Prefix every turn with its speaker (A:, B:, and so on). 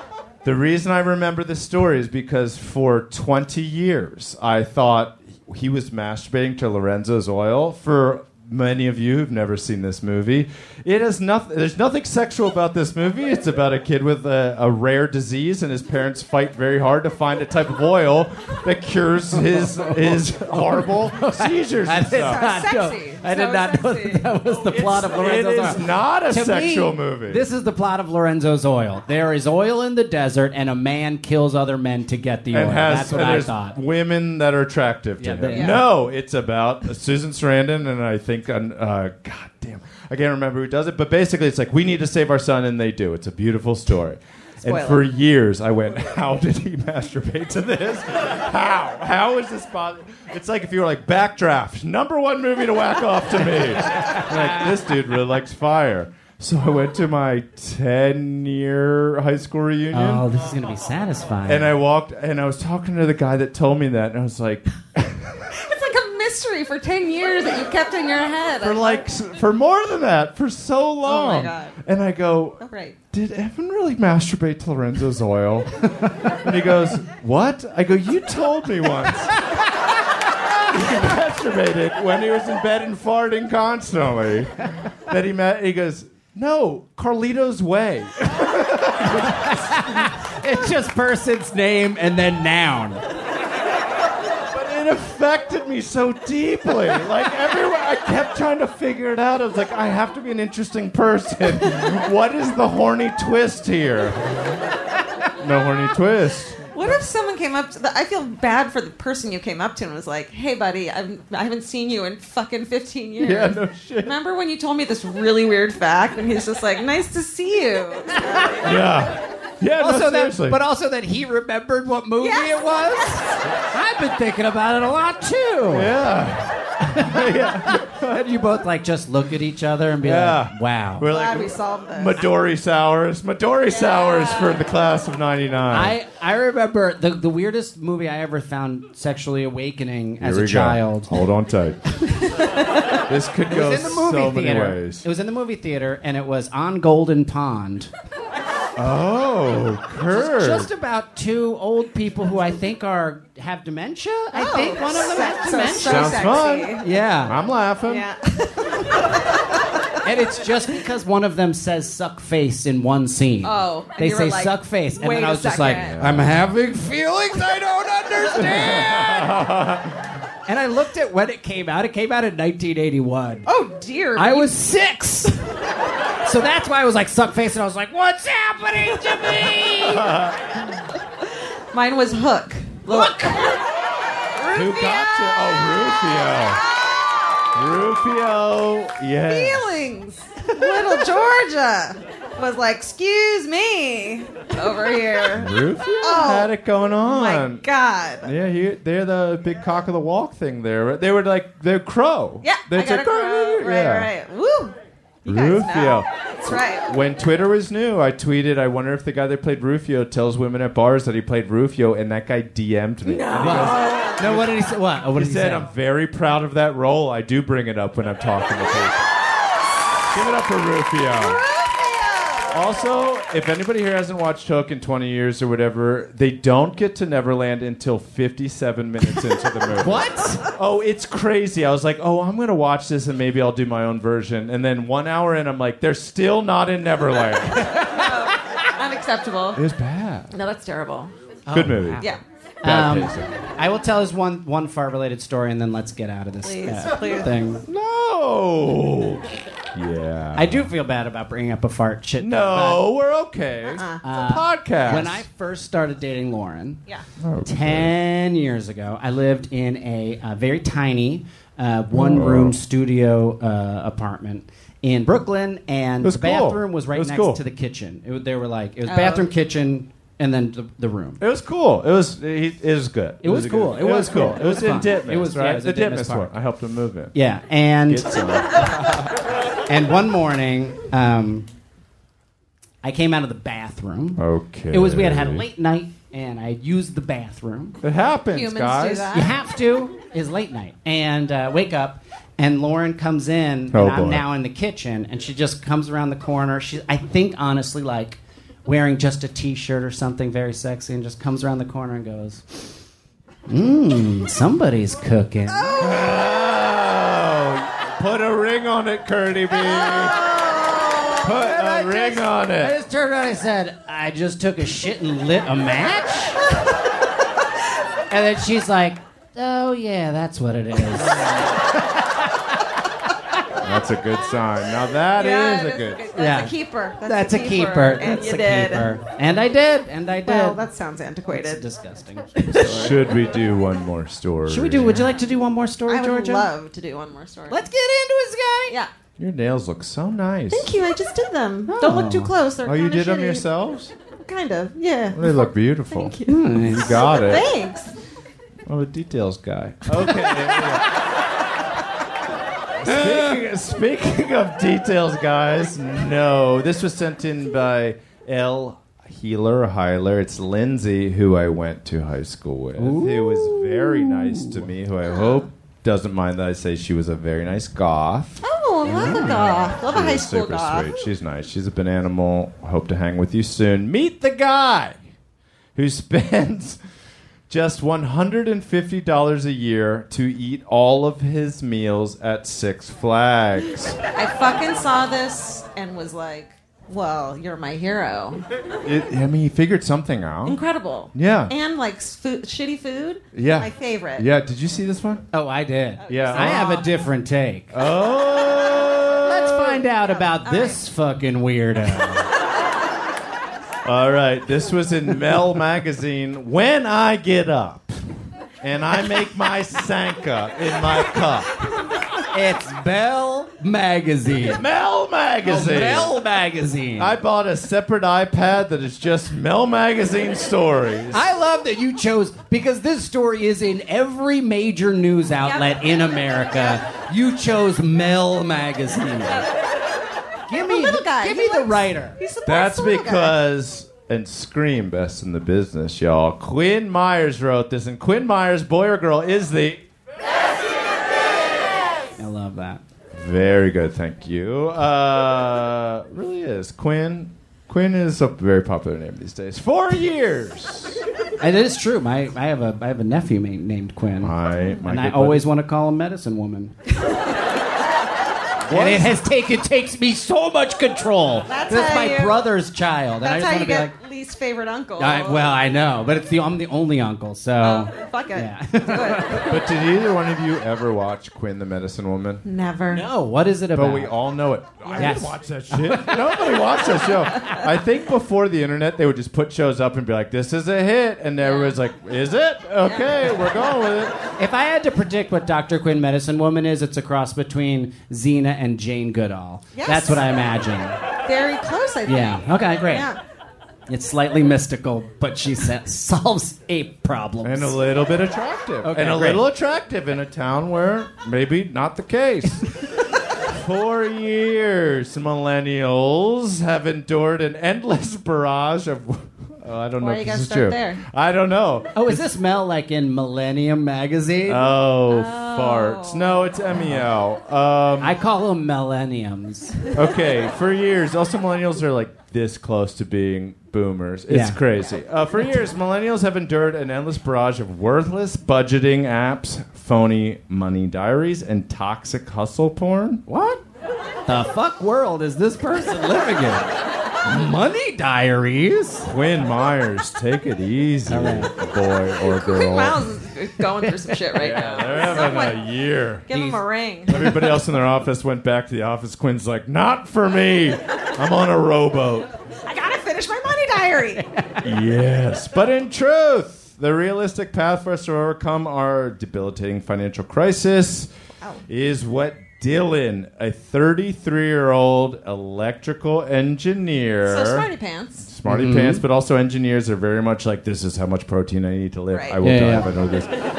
A: The reason I remember this story is because for 20 years I thought he was masturbating to Lorenzo's oil. For many of you who've never seen this movie, it has nothing. There's nothing sexual about this movie. It's about a kid with a, a rare disease, and his parents fight very hard to find a type of oil that cures his his horrible seizures.
B: I
A: And
B: did
A: stuff.
B: not know.
C: Sexy.
B: I did
C: So
B: not know
C: sexy.
B: that, that was the plot of
A: It
B: Lorenzo's
A: is
B: Oil.
A: not a
B: To
A: sexual
B: me,
A: movie.
B: This is the plot of Lorenzo's Oil. There is oil in the desert, and a man kills other men to get the
A: and
B: oil.
A: has
B: That's what
A: and
B: I
A: there's
B: thought.
A: women that are attractive to
B: Yeah,
A: him.
B: they-
C: Yeah.
A: No, it's about Susan Sarandon and I think uh, God damn, I can't remember who does it, but basically it's like we need to save our son, and they do. It's a beautiful story.
C: Spoiler.
A: And for years, I went, "How did he masturbate to this? How? How is this possible?" It's like if you were like Backdraft, number one movie to whack off to me. like this dude really likes fire. So I went to my ten-year high school reunion.
B: Oh, this is gonna be satisfying.
A: And I walked, and I was talking to the guy that told me that, and I was like,
C: It's like a mystery for 10 years that you kept in your head.
A: for like, s- for more than that, for so long.
C: God.
A: And I go,
C: All right.
A: did Evan really masturbate to Lorenzo's oil? and he goes, what? I go, you told me once. masturbated when he was in bed and farting constantly. that he met, he goes, no, Carlito's way.
B: It's just person's name and then noun.
A: But it affected me so deeply. Like everywhere, I kept trying to figure it out. I was like, I have to be an interesting person. What is the horny twist here? No horny twist.
C: What if someone came up to the, I feel bad for the person you came up to and was like, hey, buddy, I'm, I haven't seen you in fucking 15 years.
A: Yeah, no shit.
C: Remember when you told me this really weird fact and he's just like, nice to see you?
A: Yeah. Yeah, no,
B: Also that,
A: seriously.
B: but also that he remembered what movie
C: Yes.
B: it was. I've been thinking about it a lot too.
A: yeah. yeah.
B: And you both like just look at each other and be
A: Yeah.
B: like, "Wow."
A: We're
C: Glad
A: like,
C: we solved this.
A: Midori sours. Midori sours for the class of 99.
B: I, I remember the, the weirdest movie I ever found sexually awakening as a
A: Here we go.
B: child.
A: Hold on tight. this could
B: It
A: go
B: was in the movie
A: Oh, so many
B: theater.
A: ways.
B: It was in the movie theater, and it was on Golden Pond.
A: Oh, curve.
B: Just about two old people who I think are have dementia. I
C: Oh,
B: think one of them has
C: so-
B: dementia.
C: so
A: Sounds
C: sexy.
A: fun.
B: yeah,
A: I'm laughing.
C: Yeah.
B: and it's just because one of them says "suck face" in one scene.
C: Oh, and
B: they
C: you were
B: say
C: like,
B: "suck face," and
C: wait
B: then I
C: a
B: was just like,
C: second.
B: "I'm having feelings I don't understand." and I looked at when it came out. It came out in 1981.
C: Oh, dear.
B: I was six. so that's why I was like suck face, and I was like, "What's happening to me?"
C: Mine was Hook. Look.
A: Who got you? Oh, Rufio. Rufio. Yeah.
C: Feelings. Little Georgia was like, excuse me over here.
A: Rufio
C: Oh,
A: had it going on.
C: My God.
A: Yeah, he, they're the big cock of the walk thing there. right? They were like, they're crow.
C: Yeah,
A: They
C: I got
A: took-
C: a crow. Right,
A: Yeah.
C: right. Woo. You guys
A: Rufio.
C: know. That's right.
A: When Twitter was new, I tweeted, I wonder if the guy that played Rufio tells women at bars that he played Rufio, and that guy DM'd me. And he goes-
B: no, what did he say? What? Oh, What did
A: He
B: he,
A: said,
B: say?
A: I'm very proud of that role. I do bring it up when I'm talking to people. Give it up for Rufio.
C: Rufio.
A: Also, if anybody here hasn't watched Hook in 20 years or whatever, they don't get to Neverland until 57 minutes into the movie.
B: what?
A: Oh, it's crazy. I was like, oh, I'm going to watch this and maybe I'll do my own version. And then one hour in, I'm like, they're still not in Neverland.
C: Unacceptable.
A: it was bad.
C: No, that's terrible.
A: Good movie.
C: Yeah.
B: Um,
A: Bad pacing.
B: I will tell us one one far related story, and then let's get out of this
C: Please,
B: uh,
C: please.
B: thing.
A: No. Yeah.
B: I do feel bad about bringing up a fart shit.
A: No, we're okay. It's a podcast.
B: but When I first started dating Lauren,
C: Yeah.
B: ten years ago, I lived in a, uh very tiny uh, one room studio uh, apartment. In Brooklyn, and
A: was
B: the bathroom
A: cool.
B: was right
A: It was
B: next
A: cool.
B: to the kitchen. It, they were like, it was bathroom, kitchen, and then the, the room.
A: It was cool. It was it, it was good.
B: It was
A: a
B: cool.
A: good-
B: It was cool.
A: It was
B: It was
A: in
B: fun.
A: Ditmas.
B: It was-
A: right.
B: yeah, it was
A: the
B: in Ditmas
A: Ditmas
B: Park.
A: one. I helped him move it.
B: Yeah, and
A: It's, uh,
B: And one morning, um, I came out of the bathroom.
A: okay.
B: It was we had had a late night, and I used the bathroom.
A: It happens,
C: Humans do
A: guys.
C: that.
B: You have to is late night, and uh, wake up, and Lauren comes in,
A: Oh,
B: and I'm
A: boy.
B: now in the kitchen, and she just comes around the corner. She, I think, honestly, like wearing just a t-shirt or something very sexy, and just comes around the corner and goes, "Mmm, somebody's cooking."
A: Oh, put a ring on it, Curdy B. Put a
B: I
A: ring
B: just-
A: on
B: I
A: it.
B: just turned around and I said, I just took a shit and lit a match? and then she's like, Oh, yeah, that's what it is.
A: That's a good sign. Now that is
C: Yeah, it
A: a
C: is
A: good.
C: That's
B: Yeah.
C: a keeper.
B: That's a keeper.
C: And
B: That's
C: you
B: a
C: did.
B: keeper. And I did. And I did.
C: Well, that sounds
B: It's
C: antiquated.
B: disgusting.
A: Should we do one more story?
B: Should we do? Would you like to do one more story,
C: I would
B: Georgia?
C: love to do one more story.
B: Let's get into it, Scotty.
C: Yeah.
A: Your nails look so nice.
C: Thank you. I just did them. Don't look too close. They're
A: Oh, you
C: kinda
A: did them
C: shitty.
A: yourselves?
C: Kind of. Yeah.
A: They look beautiful.
C: Thank you.
A: You got it.
C: Thanks.
A: I'm a details guy. Okay. speaking, speaking of details, guys, no. This was sent in by L. Healer, Heiler. It's Lindsay, who I went to high school with, who was very nice to me, who I hope doesn't mind that I say she was a very nice goth.
C: Oh, love a goth. Love a
A: Mm. She
C: high
A: was
C: school
A: super
C: goth.
A: sweet. She's nice. She's a banana animal. Hope to hang with you soon. Meet the guy who spends just $150 a year to eat all of his meals at Six Flags.
C: I fucking saw this and was like, "Well, you're my hero.
A: It, I mean, he figured something out.
C: Incredible."
A: Yeah.
C: And like s- food, shitty food.
A: Yeah.
C: My favorite.
A: Yeah, did you see this one?
B: Oh, I did.
A: Yeah.
B: I have a different take.
A: Oh!
B: Let's find out about this fucking weirdo.
A: All right, this was in Mel magazine. When I get up and I make my Sanka in my cup.
B: it's Bell Magazine.
A: Mel magazine.
B: Bell Magazine.
A: I
B: I,
A: bought a separate iPad that is just Mel magazine stories.
B: love that you chose because this story is in every major news outlet in America. You chose Mel Magazine. Give me,
C: little guy.
B: give
C: He
B: me the
C: likes-
B: writer.
C: He supports
A: That's
C: the little guy.
A: because and Scream best in the business, y'all. Quinn Myers wrote this, and Quinn Myers, boy or girl, is the
B: I love that.
A: very good. Thank you. Uh, really is Quinn. Quinn is a very popular name these days. Four years.
B: And it is true. My, I have a, I have a nephew ma- named Quinn,
A: My, my
B: and I
A: good
B: always want to call him Medicine Woman. and it has taken takes me so much control.
C: That's
B: This is
C: how
B: my
C: you-
B: brother's child, and I
C: That's
B: just
C: how
B: want to
C: you
B: be like,
C: get least favorite uncle.
B: I, well, I know, but it's the I'm the only uncle, so
C: Oh, fuck it.
B: yeah.
A: buddy. But did either one of you ever watch Quinn the Medicine Woman?
C: Never.
B: no, what is it about?
A: But we all know it. I
B: Yes.
A: didn't watch that shit. Nobody watched that show. I think before the internet, they would just put shows up and be like, "This is a hit," and everybody's like, "Is it? Okay, we're going with it."
B: if I had to predict what Dr. Quinn Medicine Woman is, it's a cross between Xena and Jane Goodall.
C: Yes.
B: That's what I imagine.
C: Very close, I think.
B: Yeah. Okay, great.
C: Yeah.
B: It's slightly mystical, but she sa- solves ape problems.
A: And a little bit attractive,
B: Okay,
A: and a
B: great.
A: little attractive in a town where maybe not the case. Four years, millennials have endured an endless barrage of. Oh, I don't
C: Why
A: know
C: you
A: if
C: gotta
A: this is
C: start
A: true.
C: there?
A: I don't know.
B: oh, is this Mel like in Millennium Magazine?
A: Oh, farts. No, it's MEO. Um,
B: I call them millenniums.
A: Okay, for years, also millennials are like this close to being boomers.
B: Yeah.
A: It's crazy. Uh, for years, millennials have endured an endless barrage of worthless budgeting apps, phony money diaries, and toxic hustle porn.
B: What? The fuck world is this person living in? Money diaries?
A: Quinn Myers, take it easy, boy or
C: Quick Miles
A: girl.
C: is going through some shit right now.
A: They're having
C: Someone
A: a year.
C: give him
B: He's-
C: a ring.
A: Everybody else in their office went back to the office. Quinn's like, not for me. I'm on a rowboat.
C: I gotta finish my money diary.
A: yes. But in truth, the realistic path for us to overcome our debilitating financial crisis
C: Ow.
A: is what Dylan, a 33 year old electrical engineer.
C: So smarty pants.
A: Smarty
B: Mm-hmm.
A: pants, but also engineers are very much like this is how much protein I need to live.
C: Right.
A: I will
B: Yeah,
A: die
B: yeah.
A: if I know this.